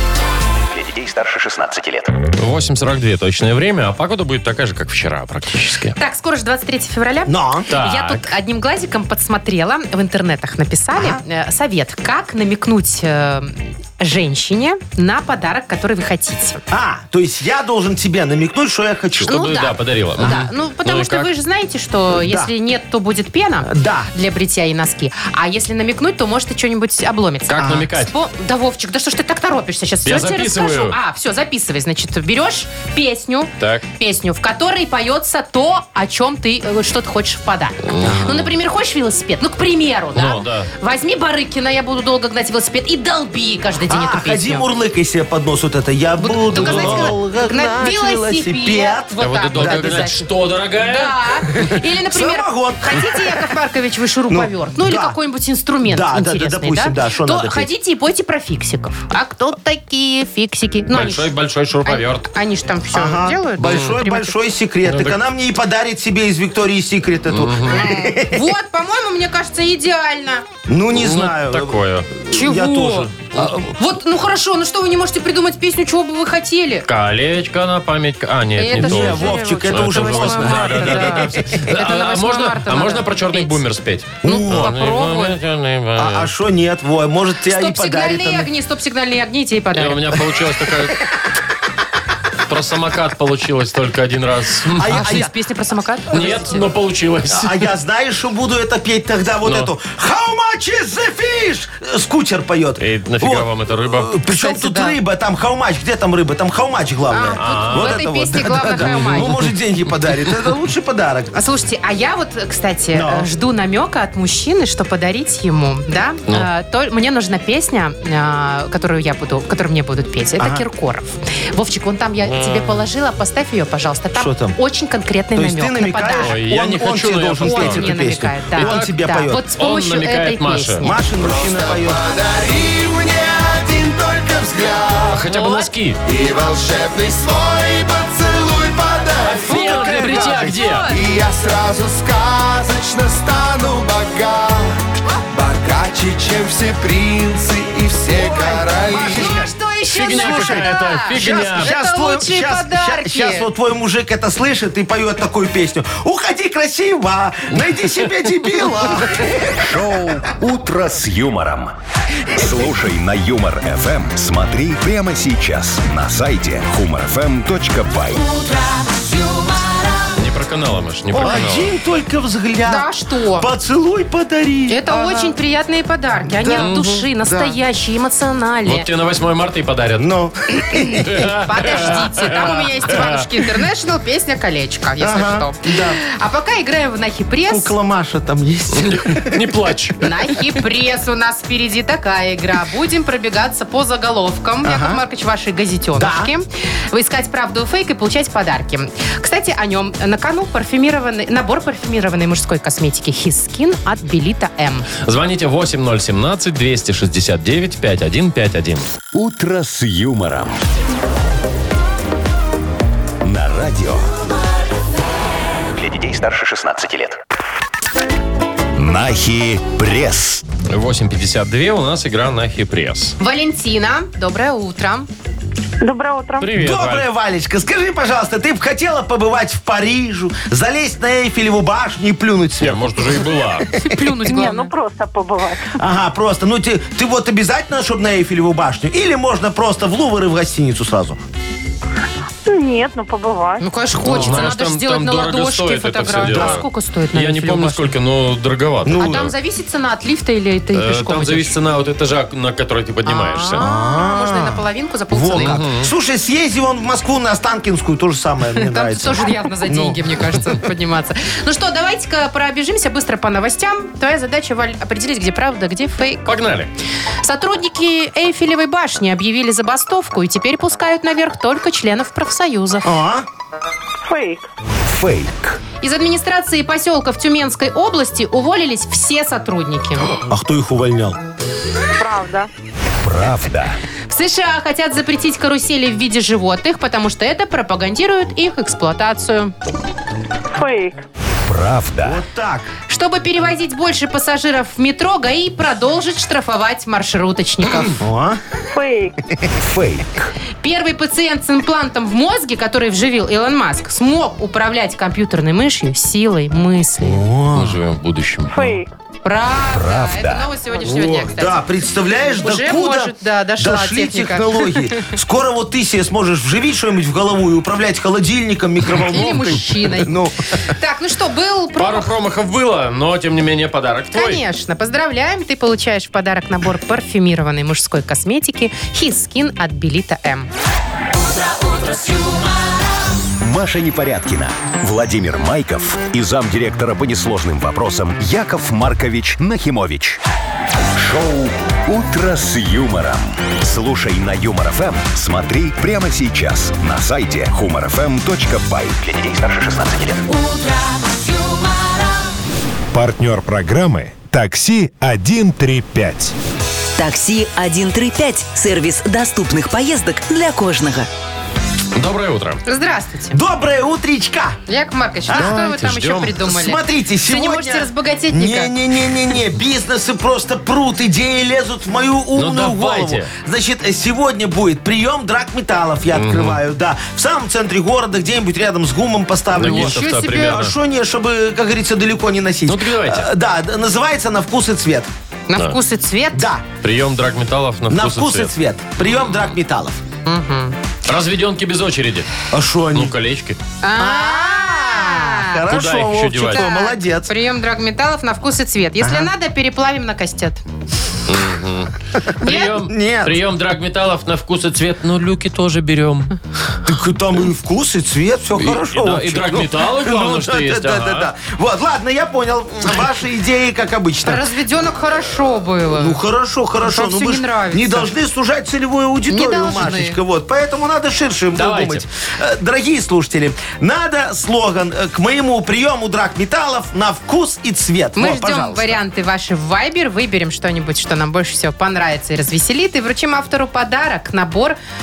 Для детей старше 16 лет. 8.42 точное время, а погода будет такая же, как вчера практически. Так, скоро же 23 февраля. Но. Так. Я тут одним глазиком подсмотрела, в интернетах написали э, совет, как намекнуть э, женщине на подарок, который вы хотите. А, то есть я должен тебе намекнуть, что я хочу. Чтобы, Ну да. да. подарила. Да, Мгм. ну потому и что как? вы же знаете, что если нет, то будет пена Да. для бритья и носки. А если намекнуть, то может и что-нибудь обломится. А, Как намекать? Спо- Да, Вовчик, да что ж ты так торопишься? Сейчас Я все тебе записываю. расскажу. А, все, записывай. Значит, берешь песню, Так. песню, в которой поется то, о чем ты, э, что ты хочешь в подарок. Ну, например, хочешь велосипед? Ну, к примеру, да? Ну, да. Возьми Барыкина, я буду долго гнать велосипед, и долби каждый день А, эту ходи песню. мурлыкай себе под нос вот это. Я Вот буду Ну, только, знаете, долго как на- гнать велосипед. Вот Я буду так, долго да, говорить, обязательно. что, дорогая? Да. Или, например, Самогон. хотите, Яков Маркович, вы шуруповерт? Ну, Ну, или да. какой-нибудь инструмент Да, да, да, интересный, допустим, да, что То надо петь? ходите и пойте про фиксиков. А кто такие фиксики? Ну, они ж- Большой-большой шуруповерт. Они же там все Ага. делают. ну, Большой, большой Ну, секрет. так она мне и подарит себе из Виктории Секрет эту. А. Вот, по-моему, мне кажется, идеально. Ну, не Ну, знаю. Такое. Чего? Я тоже. А, Вот, ну хорошо, ну что вы не можете придумать песню, чего бы вы хотели? Колечко на память. А, нет, не Это то. же Не, Э, Вовчик, это вот уже восьмое поздно. марта, Да, да, да, да, всё. Это А- на а 8 можно, марта а можно надо про черный петь. бумер спеть? Ну, попробуй. А что нет, Во, может, тебя и Стоп-сигнальные подарит она. огни, стоп-сигнальные огни тебе и И у подарят. меня получилась такая... Про самокат получилось только один раз. А, что, есть песня про самокат? Нет, но получилось. А я знаешь, что буду это петь тогда вот Ну. эту How much is the fish? Э, Скутер поет. И нафига вам эта рыба? Причем Кстати, тут да. рыба, там хаумач, где там рыба? Там хаумач главное. А, тут в этой это песне да, главное да, да. how much. Ну, может, деньги подарит. Это лучший подарок. А слушайте, а я вот, кстати, Но. э, жду намека от мужчины, что подарить ему, да? Ну. Э, то- мне нужна песня, э, которую я буду, которую мне будут петь. Это Ага. Киркоров. Вовчик, вон там я тебе положила, поставь ее, пожалуйста. Что там? очень конкретный То намек есть ты на подарок. намекаешь, Ой, я он, не он хочу, тебе но я должен поставлю. петь Он эту мне песню. намекает, да. И он тебе Да, поет. Вот с Он помощью намекает этой Маше. песни. Машин мужчина поет. Подари мне один только взгляд Хотя бы носки. И волшебный свой поцелуй подай Фил, какая приди, а радость. где? И я сразу сказочно стану богат Богаче, чем все принцы и все короли Ну, а что еще Фигня надо? какая-то, фигня. Это лучшие подарки. Сейчас вот твой мужик это слышит и поет такую песню. Уходи красиво, найди себе дебила. Шоу «Утро с юмором». Слушай на Юмор ФМ. Смотри прямо сейчас на сайте humorfm.by. Не про каналы, Маш, не про каналы. Один только взгляд. Да что? Поцелуй подари. Э, Это очень приятные подарки. Они от души, настоящие, эмоциональные. Вот тебе на 8 марта и подарят. Ну, Подождите, там у меня есть Иванушки Интернешнл, песня «Колечко», если Ага, что. А пока играем в «Нахи пресс». кукла Маша там есть. Не плачь. «Нахи пресс» у нас впереди такая игра. Будем пробегаться по заголовкам. Яков Маркович, вашей газетеночки. Вы Искать правду и фейк и получать подарки. Кстати, о нем. На кону парфюмированный, набор парфюмированной мужской косметики His Skin от Белита М. Звоните 8017-269-5151. «Утро с юмором». На радио. Для детей старше 16 лет. Нахи пресс. 8.52 у нас игра на хипресс. Валентина, доброе утро. Доброе утро. Привет, Добрая Валь. Валечка, скажи, пожалуйста, ты бы хотела побывать в Парижу, залезть на Эйфелеву башню и плюнуть Я, сверху? может, уже и была. Плюнуть Не, главное. ну просто побывать. Ага, просто. Ну ты, ты вот обязательно, чтобы на Эйфелеву башню? Или можно просто в Лувр и в гостиницу сразу? Нет, ну побывать. Ну, конечно, хочется. знаешь, Надо же там- сделать там на дорого ладошке стоит это фотографию. всё дело. А сколько стоит на Я не Эйфелеву помню, башню? сколько, но дороговато. А там зависит цена от лифта или ты Э, пешком Там идешь? зависит цена от этажа, на который ты поднимаешься. А, Можно и наполовинку за Во как. полцены. Слушай, съезди вон в Москву на Останкинскую, то же самое мне Там нравится. тоже явно Ну. за деньги, мне кажется, подниматься. Ну что, давайте-ка пробежимся быстро по новостям. Твоя задача, Валь, определить, где правда, где фейк. Погнали. Сотрудники Эйфелевой башни объявили забастовку и теперь пускают наверх только членов профсоюзов. А? Фейк. Фейк. Из администрации поселка в Тюменской области уволились все сотрудники. А кто их увольнял? Правда. Правда. В США хотят запретить карусели в виде животных, потому что это пропагандирует их эксплуатацию. Фейк. Правда. Вот так. Чтобы перевозить больше пассажиров в метро, ГАИ продолжит штрафовать маршруточников. А? Фейк. Фейк. Первый пациент с имплантом в мозге, который вживил Илон Маск, смог управлять компьютерной мышью силой мысли. Мы живем в будущем. Фейк. Правда. Это новость сегодняшнего дня, О, кстати. да, представляешь, Уже докуда может, да, дошла дошли техника. технологии. Скоро вот ты себе сможешь вживить что-нибудь в голову и управлять холодильником, Или микроволновкой. мужчиной. Ну, Так, ну что, был Пару промах? промахов было, но, тем не менее, подарок твой. Конечно, поздравляем. Ты получаешь в подарок набор парфюмированной мужской косметики His Skin от Белита М. Маша Непорядкина, Владимир Майков и замдиректора по несложным вопросам Яков Маркович Нахимович. Шоу «Утро с юмором». Слушай на Юмор ФМ, смотри прямо сейчас на сайте humorfm.by. Для детей старше 16 лет. Партнер программы «Такси 135». Такси 135 – сервис доступных поездок для кожного. Доброе утро. Здравствуйте. Доброе утречка! Яков Маркович, ну что вы Давайте там еще ждем. придумали? Смотрите, Что, сегодня... не можете разбогатеть никак? Не-не-не-не-не, бизнесы просто прут, идеи лезут в мою умную Ну, давайте. голову. Значит, э, сегодня будет прием драгметаллов, я открываю, да. В самом центре города, где-нибудь рядом с ГУМом поставлю. Ну, его. ничего себе. примерно. А что не, чтобы, как говорится, далеко не носить. Ну, так давайте. Э, Да, д- называется «На вкус и цвет». На вкус и цвет? Да, Прием драгметаллов на на вкус и вкус и цвет. цвет. Прием драгметаллов. Разведенки без очереди. А что они? Ну, колечки. А, Куда их еще девать? Так, Прием драгметаллов на вкус и цвет. Если надо, переплавим на кастет. Прием, прием драгметаллов на вкус и цвет. Ну, люки тоже берем. Так там и вкус, и цвет, все И- хорошо. и да, Вовчик. и драгметаллы, Ну, главное, ну, что да, есть, Да, ага. да, да. Вот, ладно, я понял. Ваши идеи, как обычно. Разведенок хорошо было. Ну хорошо, хорошо. Там Ну, всё мы не ж нравится. не должны сужать целевую аудиторию, Не должны. Машечка. Вот, поэтому надо ширше Давайте. думать. Э, Дорогие слушатели, надо слоган э, к моему приему драгметаллов на вкус и цвет. Мы Во, ждем пожалуйста. варианты ваши в Viber, выберем что-нибудь, что нам больше всего понравится и развеселит, и вручим автору подарок, набор